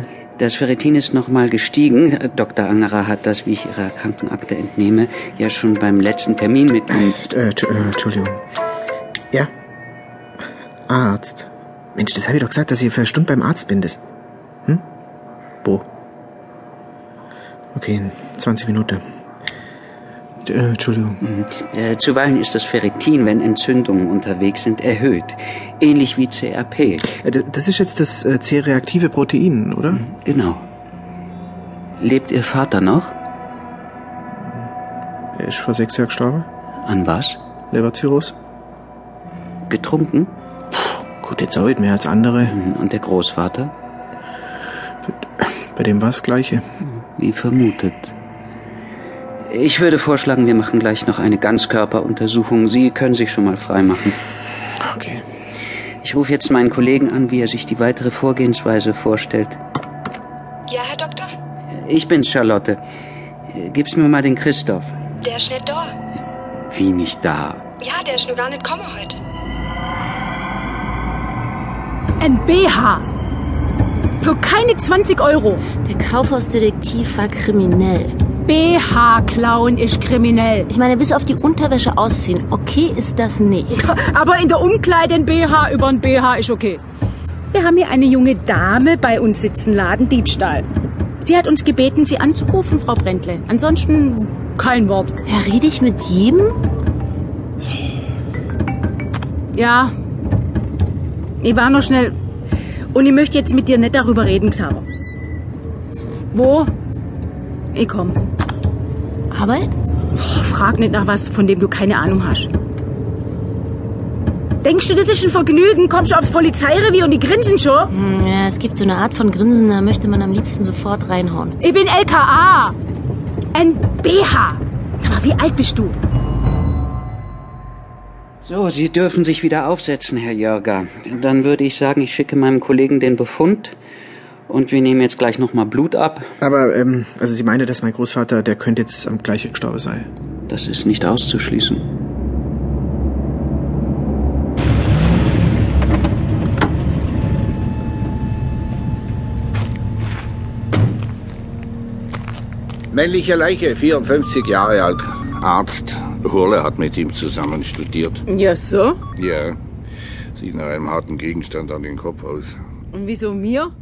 Das Ferritin ist nochmal gestiegen. Äh, Dr. Angerer hat das, wie ich Ihrer Krankenakte entnehme, ja schon beim letzten Termin mitgenommen. Äh, Tsch- äh, Entschuldigung. Ja? Arzt. Mensch, das habe ich doch gesagt, dass ihr verstummt beim Arzt bin. das. Hm? Wo? Okay, in 20 Minuten. Äh, Entschuldigung. Äh, Zuweilen ist das Ferritin, wenn Entzündungen unterwegs sind, erhöht. Ähnlich wie CRP. Äh, d- Das ist jetzt das äh, C-reaktive Protein, oder? Genau. Lebt Ihr Vater noch? Er ist vor sechs Jahren gestorben. An was? Leberzirrhose. Getrunken? Gut, jetzt auch nicht mehr als andere. Hm, Und der Großvater? Bei dem war das Gleiche. Wie vermutet. Ich würde vorschlagen, wir machen gleich noch eine Ganzkörperuntersuchung. Sie können sich schon mal freimachen. Okay. Ich rufe jetzt meinen Kollegen an, wie er sich die weitere Vorgehensweise vorstellt. Ja, Herr Doktor? Ich bin's, Charlotte. Äh, Gib's mir mal den Christoph. Der ist nicht da. Wie nicht da? Ja, der ist nur gar nicht gekommen heute. Ein BH. Für keine 20 Euro. Der Kaufhausdetektiv war kriminell. BH klauen ist kriminell. Ich meine, bis auf die Unterwäsche ausziehen, okay ist das nicht. Aber in der Umkleide ein BH über ein BH ist okay. Wir haben hier eine junge Dame bei uns sitzen, Laden Diebstahl. Sie hat uns gebeten, Sie anzurufen, Frau Brentle. Ansonsten kein Wort. Ja, rede ich mit jedem? Ja. Ich war noch schnell. Und ich möchte jetzt mit dir nicht darüber reden, Xaver. Wo? Ich komm. Arbeit? Frag nicht nach was, von dem du keine Ahnung hast. Denkst du, das ist ein Vergnügen? Kommst du aufs Polizeirevier und die grinsen schon? Hm, Ja, es gibt so eine Art von Grinsen, da möchte man am liebsten sofort reinhauen. Ich bin LKA. Ein BH. Sag mal, wie alt bist du? So, Sie dürfen sich wieder aufsetzen, Herr Jörger. Dann würde ich sagen, ich schicke meinem Kollegen den Befund und wir nehmen jetzt gleich nochmal Blut ab. Aber, ähm, also sie meinte, dass mein Großvater, der könnte jetzt am gleichen gestorben sein. Das ist nicht auszuschließen. Männliche Leiche, 54 Jahre alt. Arzt. Hurle hat mit ihm zusammen studiert. Ja, so. Ja. Sieht nach einem harten Gegenstand an den Kopf aus. Und wieso mir?